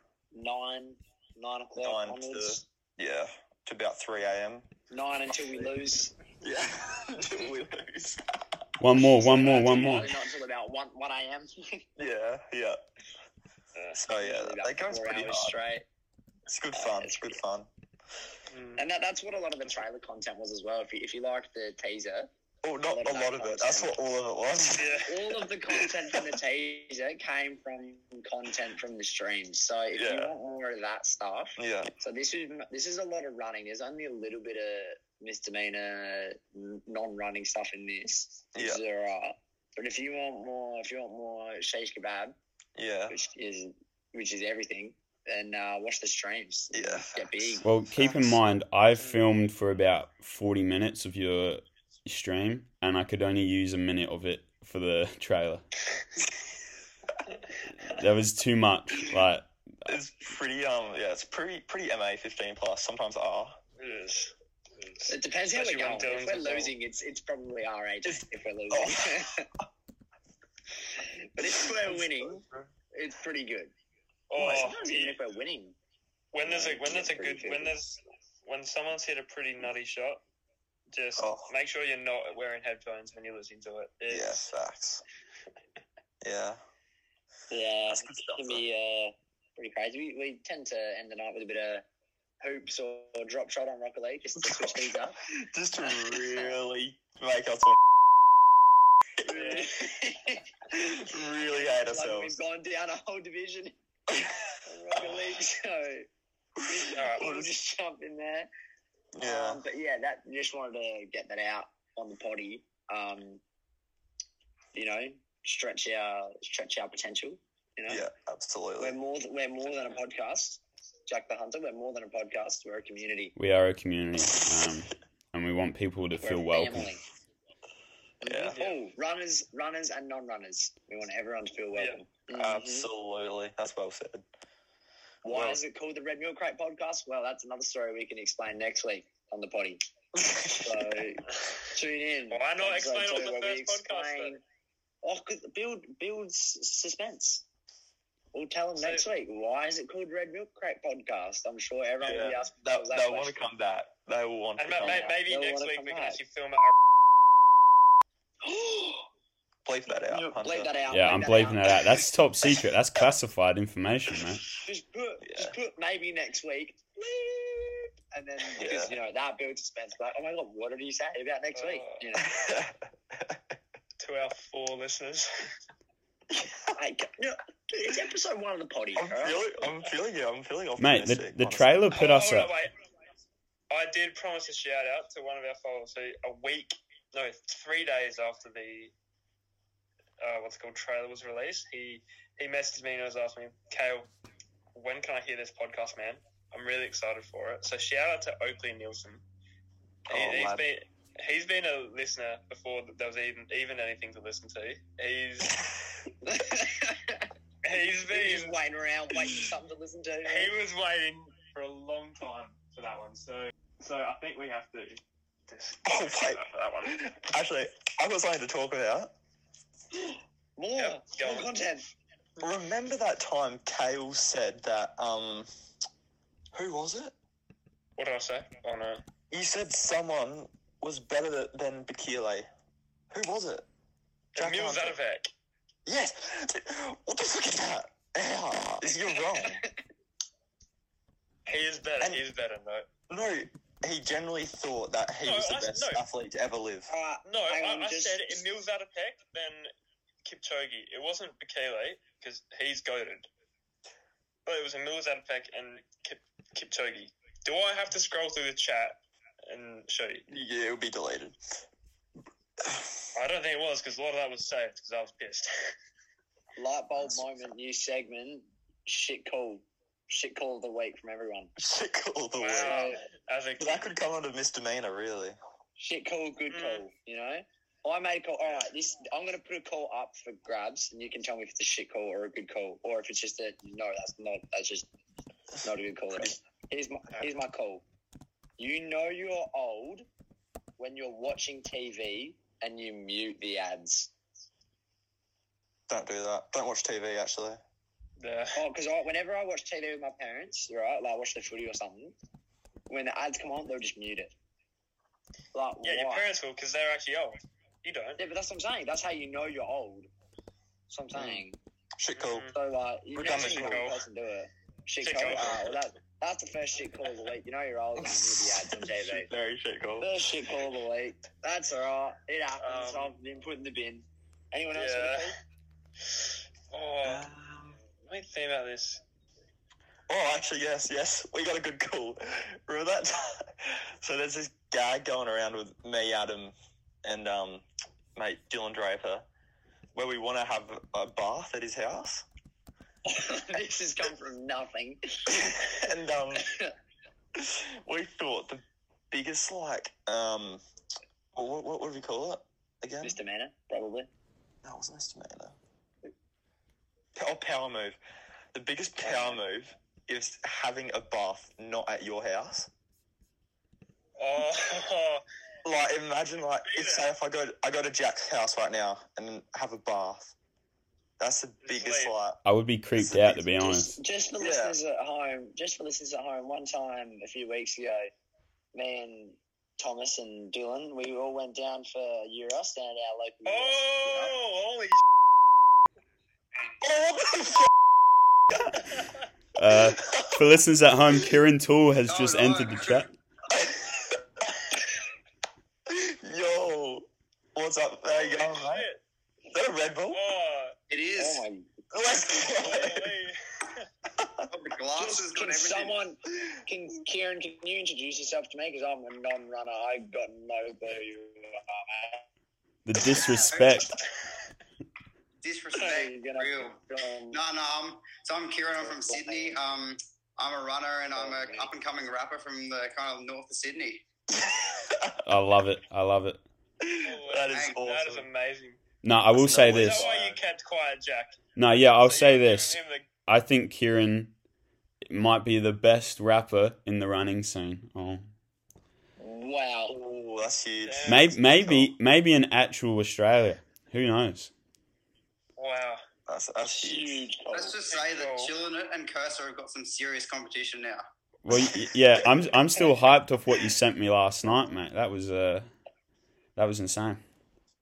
nine, nine o'clock Nine to- onwards. yeah. To about three a.m. Nine until we lose. Yeah, until we lose. One more, Oh, one more, one more. Probably Not until about one one a.m. Yeah, yeah. Uh, So Oh, yeah, that, About that goes four pretty hard. hours straight. It's good Uh, fun. it's It's good pretty- fun. Mm. And that, that's what a lot of the trailer content was as well. If you, if you liked the teaser, Oh, not lot of a lot that of it. That's content. what all of it was. Yeah. all of the content from the teaser came from content from the stream. So if you Yeah. want more of that stuff, Yeah, So this is this is a lot of running. There's only a little bit of misdemeanor, n- non-running stuff in this. This Yeah. is alright. But if you want more, if you want more shish kebab, yeah, which is which is everything, then uh, watch the streams. yeah. Get big. Well, keep in Facts. mind, I filmed for about 40 minutes of your stream, and I could only use a minute of it for the trailer. That was too much. Like, It's pretty um. Yeah, it's pretty pretty MA fifteen plus. Sometimes R. It is. It is. It depends how we're Especially going. when If Dylan's we're involved. losing, it's it's probably our age. It's- If we're losing, but if we're winning, it's pretty good. Oh, Sometimes even yeah. if we're winning, when there's a when there's a Pretty good when good. there's when someone's hit a pretty nutty shot, just Oh. make sure you're not wearing headphones when you're listening to it. Yeah, It's- facts. Yeah. Yeah, That's good stuff, it can be uh, pretty crazy. We, we tend to end the night with a bit of hoops or, or drop shot on Rocket League just to switch things up. Just to really make us all Yeah. really hate like ourselves. we've gone down a whole division in Rocket League, so Alright, we'll just jump in there. Yeah. Um, but yeah, that just wanted to get that out on the potty. Um, you know, stretch our stretch our potential. You know, Yeah, we're absolutely. more th- we're more than a podcast. Jack the Hunter, we're more than a podcast. We're a community. we are a community, um, and we want people to feel We're a welcome. family. Yeah. Oh, runners, runners, Mm-hmm. and non-runners. We want everyone to feel welcome. Mhm. Absolutely. That's well said. Why Uh, Well- is it called the Red Mill Crate Podcast? Well, that's another story we can explain next week on the potty. So tune in. Why not Episode explain it on two, the where we first podcast, explain- Oh, 'cause build builds suspense. We'll tell them So- next week. Why is it called Red Milk Crate Podcast? I'm sure everyone will be Yeah. asking. They, themselves that they'll want to question. come back. They will want to And come ma- back. ma- maybe They'll next wanna week come we can back. actually film Bleep that out, Hunter. Bleep that out. Yeah, bleep I'm that bleeping out. that out. That's top secret. That's classified information, man. Just put, just put maybe next week. Bleep. And then because you know that builds suspense. Like, oh my god, what did you say about next week? Uh. You know, to our four listeners. like, you know, it's episode one of the potty. I'm alright? feeling, I'm feeling it. I'm feeling Mate, optimistic. the, the honestly. trailer put Oh, us hold on, up. wait. I did promise a shout out to one of our followers. So a week, no, three days after the uh, what's it called trailer was released, he he messaged me and was asking me, "Kale, when can I hear this podcast, man? I'm really excited for it." So shout out to Oakley Nielsen. Oh, He, he's lad. been he's been a listener before there was even even anything to listen to. He's he's You're been just waiting around, waiting for something to listen to. he was waiting for a long time for that one. So, so I think we have to. Just Oh, wait. for that one. Actually, I've got something to talk about. More, Yeah, go more on. content. Remember that time Kale said that, um, who was it? What did I say? Oh no. You said someone was better th- than Bakile. Who was it? Jack Emil Hunter. Zadovec. Yes! What the fuck is that? Yeah, you're wrong. He is better. And- he is better. No, No, he generally thought that he No, was the I- best no. athlete to ever live. All right, no. Hang I, on, I just- said Emil Zadovec, then Kipchoge. It wasn't Bekele because he's goaded. But it was Emil Zadovec and Kip, Kipchoge. Do I have to scroll through the chat and show you? Yeah, it would be deleted. I don't think it was because a lot of that was saved because I was pissed. light bulb moment, new segment, shit call, shit call of the week from everyone. Shit call of the week. Wow. So, As a But that could come under misdemeanor, really. shit call, good Mm. call. You know, I made a call. All right, this I'm gonna put a call up for grabs, and you can tell me if it's a shit call or a good call, or if it's just a no. That's not. That's just not a good call. at all. Here's my here's my call. You know you're old when you're watching TV and you mute the ads. Don't do that. Don't watch TV, actually. yeah. Oh, because I, whenever I watch TV with my parents, right, like I watch the footy or something, when the ads come on, they'll just mute it. Like, yeah, your why? parents will because they're actually old. You don't. Yeah, but that's what I'm saying. That's how you know you're old. That's what I'm Mm. saying. Shit call. Mm. So, like, you We're know, done with you know shit call. person do it. Shit Shit call. call. alright, well, that, that's the first shit call of the week. You know you're old when you mute the ads on TV. Very shit call. First shit call of the week. That's all right. It happens. Um, I've been put in the bin. Anyone else? Yeah. want to Oh, Um, let me think about this. Oh, actually, yes, yes. We got a good call. Remember that? so there's this gag going around with me, Adam, and um, mate Dylan Draper, where we want to have a bath at his house, speak? this has come from nothing. and um, we thought the biggest like um, what what would we call it again? Misdemeanor, probably. That was misdemeanor. Oh, power move. The biggest power move is having a bath not at your house. Oh, Like imagine like if say if I go I go to Jack's house right now and have a bath. That's the biggest late. like I would be creeped out to be honest. Just, just for Yeah. listeners at home, just for listeners at home, one time a few weeks ago, me and Thomas and Dylan, we all went down for Euros down at our local. Euros, oh, holy Oh what the f- Uh, for listeners at home, Kieran Tool Oh, has just entered the chat. Yo What's up? There you go, shit. mate. Is that a Red Bull? Oh, It you know? is. Oh my! Let's go. holy. the glasses Can got everything. someone, can Kieran, can you introduce yourself to me? Because I'm a non-runner. I got no clue who you are, The disrespect. mate. Disrespect. You're gonna- real. No, no. I'm, so I'm Kieran. I'm from Sydney. Um, I'm a runner and I'm a up and coming rapper from the kind of north of Sydney. I love it. I love it. That is Dang, awesome. That is amazing. No, I will That's say not what Is Yes. that this. why you kept quiet, Jack? No, yeah, I'll So say you were this. giving him I think Kieran might be the best rapper in the running scene. Oh. Wow. Ooh, that's huge. Yeah. Maybe, maybe, maybe an actual Australia. Who knows? Wow. That's, that's huge. Let's just say that Oh. Chillin' It and Cursor have got some serious competition now. Well, y- yeah, I'm I'm still hyped off what you sent me last night, mate. That was uh, that was insane.